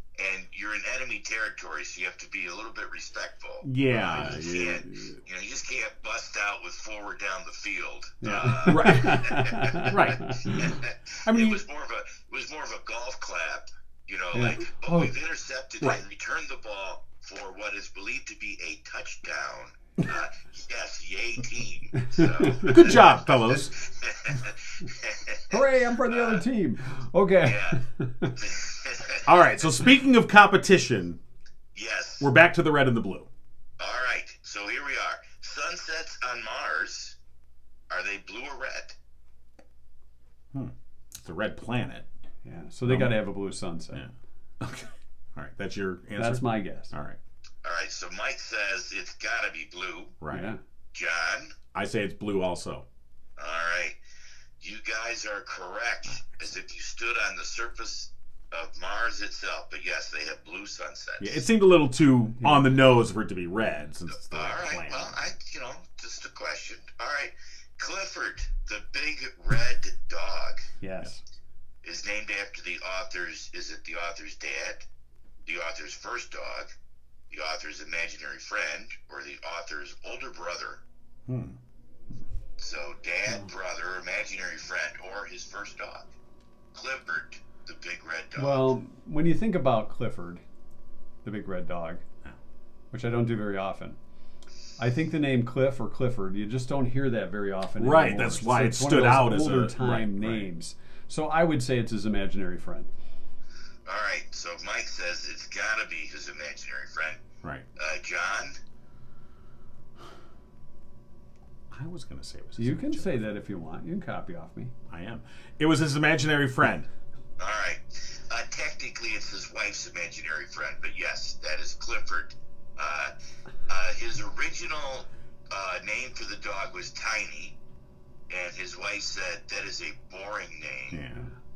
and you're in enemy territory, so you have to be a little bit respectful. Yeah. Uh, you yeah. you know, you just can't bust out with forward down the field. Yeah. Uh, Right. right. I mean, it was more of a it was more of a golf clap, you know, Yeah. like oh, Oh. we've intercepted Right. and returned the ball for what is believed to be a touchdown. Uh, yes, yay team. So, Good job, fellows. Hooray! I'm for the other team. Okay. Yeah. All right. So speaking of competition, yes. we're back to the red and the blue. All right. So here we are. Sunsets on Mars. Are they blue or red? It's a red planet. yeah. So they got to have a blue sunset. Yeah. Okay. All right. That's your answer. That's my guess. All right. All right. So Mike says it's got to be blue. Right. Yeah. John. I say it's blue also. All right. You guys are correct, as if you stood on the surface of Mars itself. But yes, they have blue sunsets. Yeah, it seemed a little too on the nose for it to be red since it's the All red planet. Well, I, you know, just a question. All right. Clifford, the big red dog, Yes. is named after the author's. Is it the author's dad, the author's first dog, the author's imaginary friend, or the author's older brother? Hmm. So, dad, brother, imaginary friend, or his first dog. Clifford, the big red dog. Well, when you think about Clifford, the big red dog, which I don't do very often, I think the name Cliff or Clifford, you just don't hear that very often. Right, anymore. that's why it it's one stood of those out as a- older time right, right. names. So I would say it's his imaginary friend. All right. So Mike says it's got to be his imaginary friend. Right. Uh, John. I was going to say it was his You can say that if you want. You can copy off me. I am. It was his imaginary friend. All right. Uh, technically, it's his wife's imaginary friend, but yes, that is Clifford. Uh, uh, his original uh, name for the dog was Tiny, and his wife said that is a boring name. Yeah.